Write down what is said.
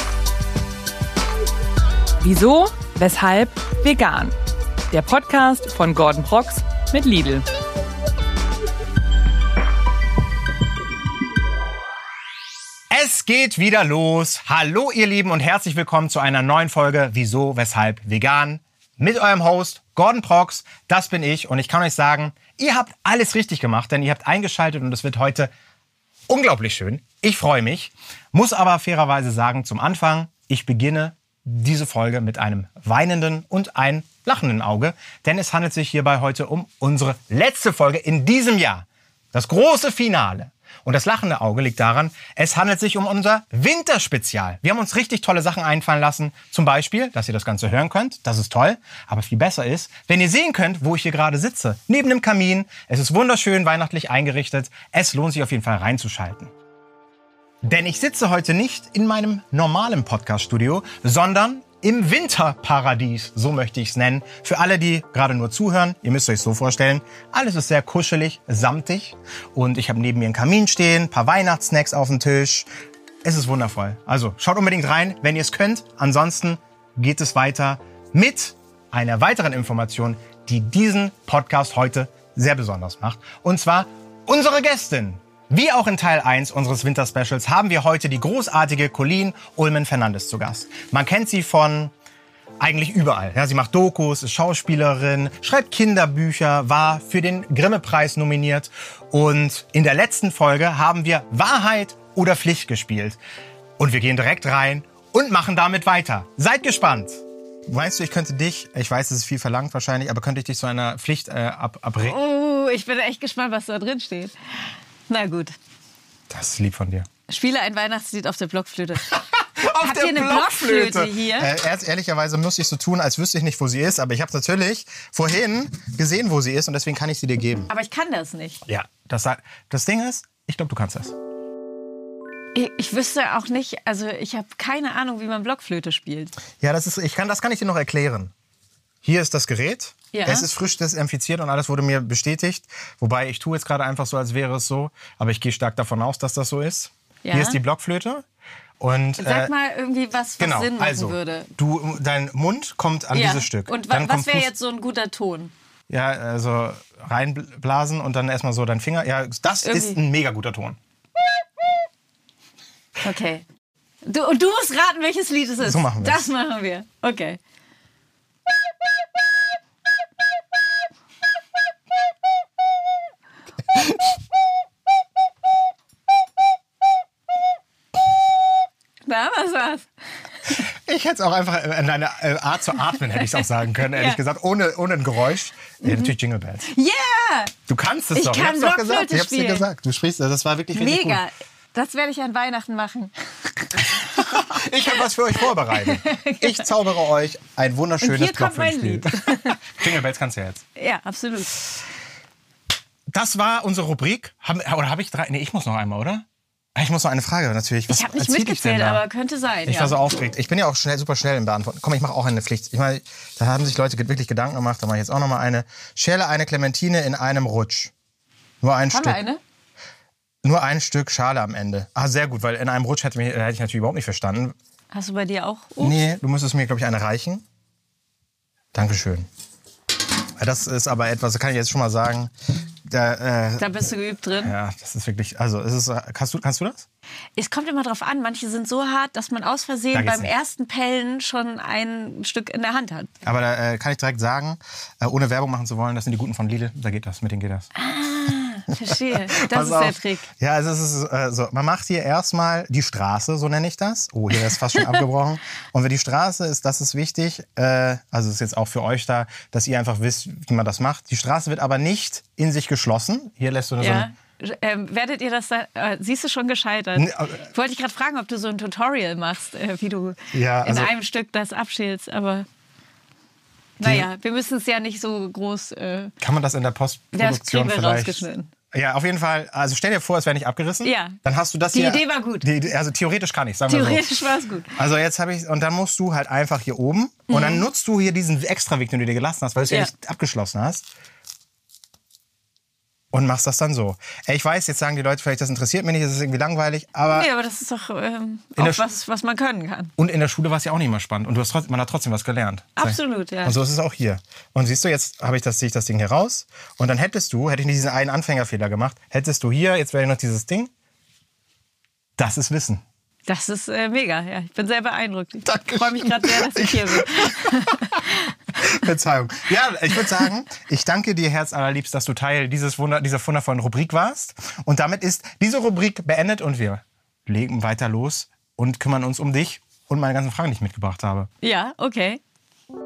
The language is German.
Wieso? Weshalb? Vegan. Der Podcast von Gordon Prox mit Lidl. Es geht wieder los. Hallo ihr Lieben und herzlich willkommen zu einer neuen Folge Wieso, Weshalb Vegan mit eurem Host Gordon Prox. Das bin ich und ich kann euch sagen, ihr habt alles richtig gemacht, denn ihr habt eingeschaltet und es wird heute unglaublich schön. Ich freue mich, muss aber fairerweise sagen zum Anfang, ich beginne diese Folge mit einem weinenden und einem lachenden Auge, denn es handelt sich hierbei heute um unsere letzte Folge in diesem Jahr. Das große Finale. Und das lachende Auge liegt daran, es handelt sich um unser Winterspezial. Wir haben uns richtig tolle Sachen einfallen lassen. Zum Beispiel, dass ihr das Ganze hören könnt. Das ist toll. Aber viel besser ist, wenn ihr sehen könnt, wo ich hier gerade sitze. Neben dem Kamin. Es ist wunderschön weihnachtlich eingerichtet. Es lohnt sich auf jeden Fall reinzuschalten. Denn ich sitze heute nicht in meinem normalen Podcast-Studio, sondern im Winterparadies, so möchte ich es nennen. Für alle, die gerade nur zuhören, ihr müsst euch so vorstellen, alles ist sehr kuschelig, samtig und ich habe neben mir einen Kamin stehen, paar Weihnachtssnacks auf dem Tisch. Es ist wundervoll. Also schaut unbedingt rein, wenn ihr es könnt. Ansonsten geht es weiter mit einer weiteren Information, die diesen Podcast heute sehr besonders macht. Und zwar unsere Gästin. Wie auch in Teil 1 unseres Winterspecials haben wir heute die großartige Colleen Ulmen Fernandes zu Gast. Man kennt sie von eigentlich überall. Ja, sie macht Dokus, ist Schauspielerin, schreibt Kinderbücher, war für den Grimme-Preis nominiert und in der letzten Folge haben wir Wahrheit oder Pflicht gespielt. Und wir gehen direkt rein und machen damit weiter. Seid gespannt! Meinst du, ich könnte dich, ich weiß, es ist viel verlangt wahrscheinlich, aber könnte ich dich zu einer Pflicht äh, ab, abreden? Oh, ich bin echt gespannt, was da drin steht. Na gut. Das ist lieb von dir. Spiele ein Weihnachtslied auf der Blockflöte. auf Habt ihr eine Blockflöte hier? Äh, erst, ehrlicherweise muss ich so tun, als wüsste ich nicht, wo sie ist. Aber ich habe natürlich vorhin gesehen, wo sie ist und deswegen kann ich sie dir geben. Aber ich kann das nicht. Ja, das, das Ding ist, ich glaube, du kannst das. Ich, ich wüsste auch nicht, also ich habe keine Ahnung, wie man Blockflöte spielt. Ja, das ist, ich kann, das kann ich dir noch erklären. Hier ist das Gerät. Ja. Es ist frisch desinfiziert und alles wurde mir bestätigt. Wobei ich tue jetzt gerade einfach so, als wäre es so. Aber ich gehe stark davon aus, dass das so ist. Ja. Hier ist die Blockflöte. Und, Sag mal irgendwie, was, was genau, Sinn machen also, würde. Du, dein Mund kommt an Ja. dieses Stück. Und wa was wäre jetzt so ein guter Ton? Ja, also reinblasen und dann erstmal so dein Finger. Ja, das ist Irgendwie- ein mega guter Ton. Okay. Du, und du musst raten, welches Lied es ist. So machen wir's. Das machen wir. Okay. Na, was war's? Ich hätte es auch einfach in deine äh, Art zu atmen, hätte ich es auch sagen können, ehrlich Ja. Mhm. gesagt, ohne, ohne ein Geräusch. Ja, natürlich Jingle Bells. Yeah! Du kannst es Ich doch. kann ich hab's doch gesagt. Ich hab's dir gesagt. Du sprichst, das war wirklich richtig Mega. Das werde ich an Weihnachten machen. gut. Ich habe was für euch vorbereitet. Ich zaubere euch ein wunderschönes Blockflötenspiel. Jingle Bells kannst du ja jetzt. Ja, absolut. Das war unsere Rubrik. Haben, oder habe ich drei? Nee, ich muss noch einmal, oder? Ich muss noch eine Frage natürlich. Was Ich habe nicht mitgezählt, aber könnte sein. Ich ja. war so aufgeregt. Ich bin ja auch schnell, super schnell im Beantworten. Komm, ich mache auch eine Pflicht. Ich meine, da haben sich Leute wirklich Gedanken gemacht. Da mache ich jetzt auch noch mal eine. Schäle eine Clementine in einem Rutsch. Nur ein Haben Stück. wir eine? Nur ein Stück Schale am Ende. Ah, sehr gut, weil in einem Rutsch hätte, mich, hätte ich natürlich überhaupt nicht verstanden. Hast du bei dir auch? Obst? Nee, du müsstest mir, glaube ich, eine reichen. Dankeschön. Das ist aber etwas, das kann ich jetzt schon mal sagen. Da, äh, Da bist du geübt drin. ja, das ist wirklich, also, es ist, kannst du, kannst du das? Es kommt immer drauf an. Manche sind so hart, dass man aus Versehen beim nicht. ersten Pellen schon ein Stück in der Hand hat. Aber da äh, kann ich direkt sagen, äh, ohne Werbung machen zu wollen, das sind die Guten von Lidl, da geht das, mit denen geht das. Verstehe. Das Pass ist auf. der Trick. Ja, also es ist äh, so, man macht hier erstmal die Straße, so nenne ich das. Oh, hier ist fast schon abgebrochen. Und wenn die Straße ist, das ist wichtig, äh, also ist jetzt auch für euch da, dass ihr einfach wisst, wie man das macht. Die Straße wird aber nicht in sich geschlossen. Hier lässt du so Ja. ein Ähm, werdet ihr das da, äh, siehst du schon gescheitert? Nee, aber- Wollte ich gerade fragen, ob du so ein Tutorial machst, äh, wie du Ja, also- in einem Stück das abschälst, aber naja, wir müssen es ja nicht so groß, äh, Kann man das in der Postproduktion vielleicht? rausgeschnitten. Ja, auf jeden Fall. Also stell dir vor, es wäre nicht abgerissen. Ja. Dann hast du das Die hier. Idee war gut. Die, also theoretisch kann ich, sagen wir so. Theoretisch war es gut. Also jetzt habe ich und dann musst du halt einfach hier oben und dann nutzt du hier diesen Extraweg, den du dir gelassen hast, weil du es ja. Mhm. Ja. nicht abgeschlossen hast. Und machst das dann so. Ey, Ich weiß, jetzt sagen die Leute vielleicht, das interessiert mich nicht, das ist irgendwie langweilig, aber Nee, aber das ist doch ähm, auch was, was man können kann. und in der Schule war es ja auch nicht mal spannend und du hast man hat trotzdem was gelernt. Absolut, ja. Und so ist es auch hier. Und siehst du, jetzt habe ich das, ziehe ich das Ding hier raus und dann hättest du, hätte ich nicht diesen einen Anfängerfehler gemacht, hättest du hier, jetzt wäre noch dieses Ding. Das ist Wissen. Das ist äh, mega, ja. Ich bin sehr beeindruckt. Ich freue mich gerade sehr, dass ich hier bin. Verzeihung. Ja, ich würde sagen, ich danke dir herz allerliebst, dass du Teil dieses Wunder, dieser wundervollen Rubrik warst. Und damit ist diese Rubrik beendet und wir legen weiter los und kümmern uns um dich und meine ganzen Fragen, die ich mitgebracht habe. Ja, okay.